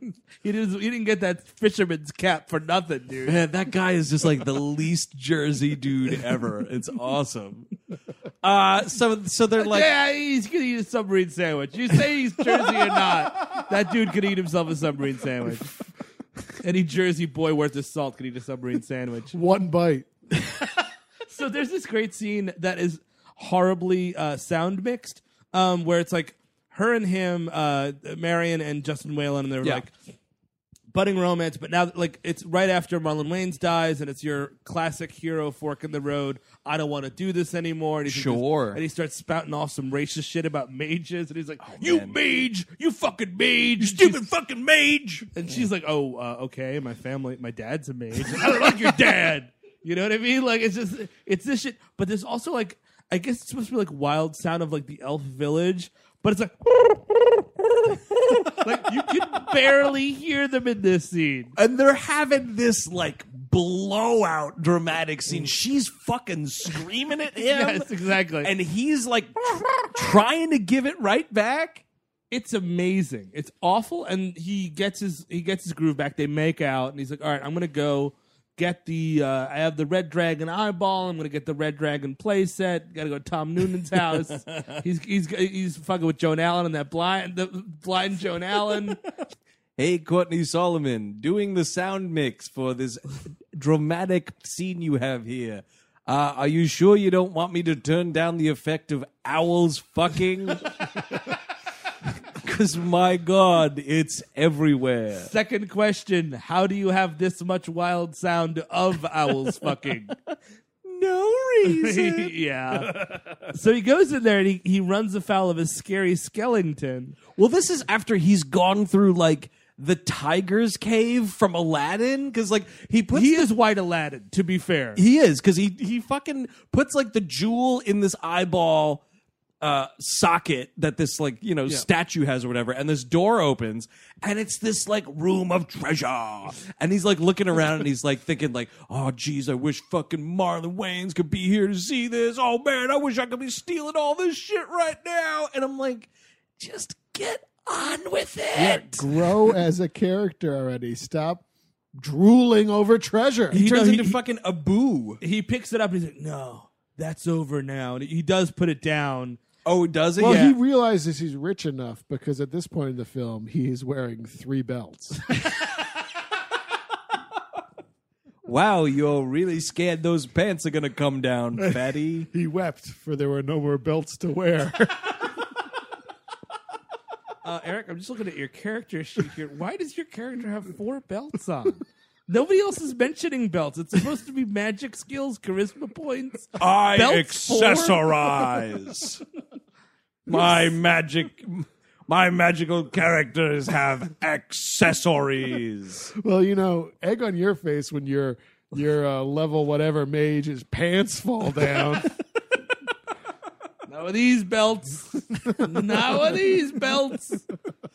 He didn't. He didn't get that fisherman's cap for nothing, dude. Man, that guy is just like the least Jersey dude ever. It's awesome. Uh, so so they're like, yeah, he's gonna eat a submarine sandwich. You say he's Jersey or not? That dude could eat himself a submarine sandwich. Any Jersey boy worth his salt could eat a submarine sandwich. One bite. So there's this great scene that is horribly uh, sound mixed, um, where it's like her and him, uh, Marion and Justin Whalen, and they're Yeah. like budding romance. But now, like it's right after Marlon Wayans dies, and it's your classic hero fork in the road. I don't want to do this anymore. And he's like this- Sure. and he starts spouting off some racist shit about mages, and he's like, "You mage, you fucking mage, you stupid fucking mage." And she's like, "Oh, uh, okay, my family, my dad's a mage. I don't like your dad." You know what I mean? Like it's just it's this shit. But there's also like I guess it's supposed to be like wild sound of like the elf village, but it's like like you can barely hear them in this scene. and they're having this like blowout dramatic scene. She's fucking screaming at him, Yes, exactly. and he's like trying to give it right back. it's amazing. It's awful, and he gets his he gets his groove back. They make out, and he's like, "All right, I'm gonna go get the uh, I have the red dragon eyeball. I'm gonna get the red dragon play set. Gotta go to Tom Noonan's house. he's he's he's fucking with Joan Allen and that blind the blind Joan Allen. Hey, Courtney Solomon, doing the sound mix for this dramatic scene you have here. Uh, are you sure you don't want me to turn down the effect of owls fucking? Because my God, it's everywhere. Second question: How do you have this much wild sound of owls fucking? No reason. yeah. So he goes in there and he, he runs afoul of his scary Skellington. Well, this is after he's gone through like the tiger's cave from Aladdin because like he puts He the- is white Aladdin, to be fair. he is because he he fucking puts like the jewel in this eyeball. uh, socket that this like you know statue has or whatever, and this door opens, and it's this like room of treasure, and he's like looking around and he's like thinking like, oh geez, I wish fucking Marlon Wayans could be here to see this. Oh man, I wish I could be stealing all this shit right now. And I'm like, just get on with it. Grow as a character already. Stop drooling over treasure. He turns No, he- into fucking Abu. He picks it up. And he's like, "No, that's over now." And he does put it down. Oh, does it? Well, yeah. he realizes he's rich enough because at this point in the film, he is wearing three belts. wow, you're really scared those pants are gonna come down, fatty. he wept, for there were no more belts to wear. Uh, Eric, I'm just looking at your character sheet here. Why does your character have four belts on? Nobody else is mentioning belts. It's supposed to be magic skills, charisma points. I Belts for- accessorize. my magic my magical characters have accessories. well, you know, egg on your face when your your uh, level whatever mage's pants fall down. Now are these belts. now are these belts.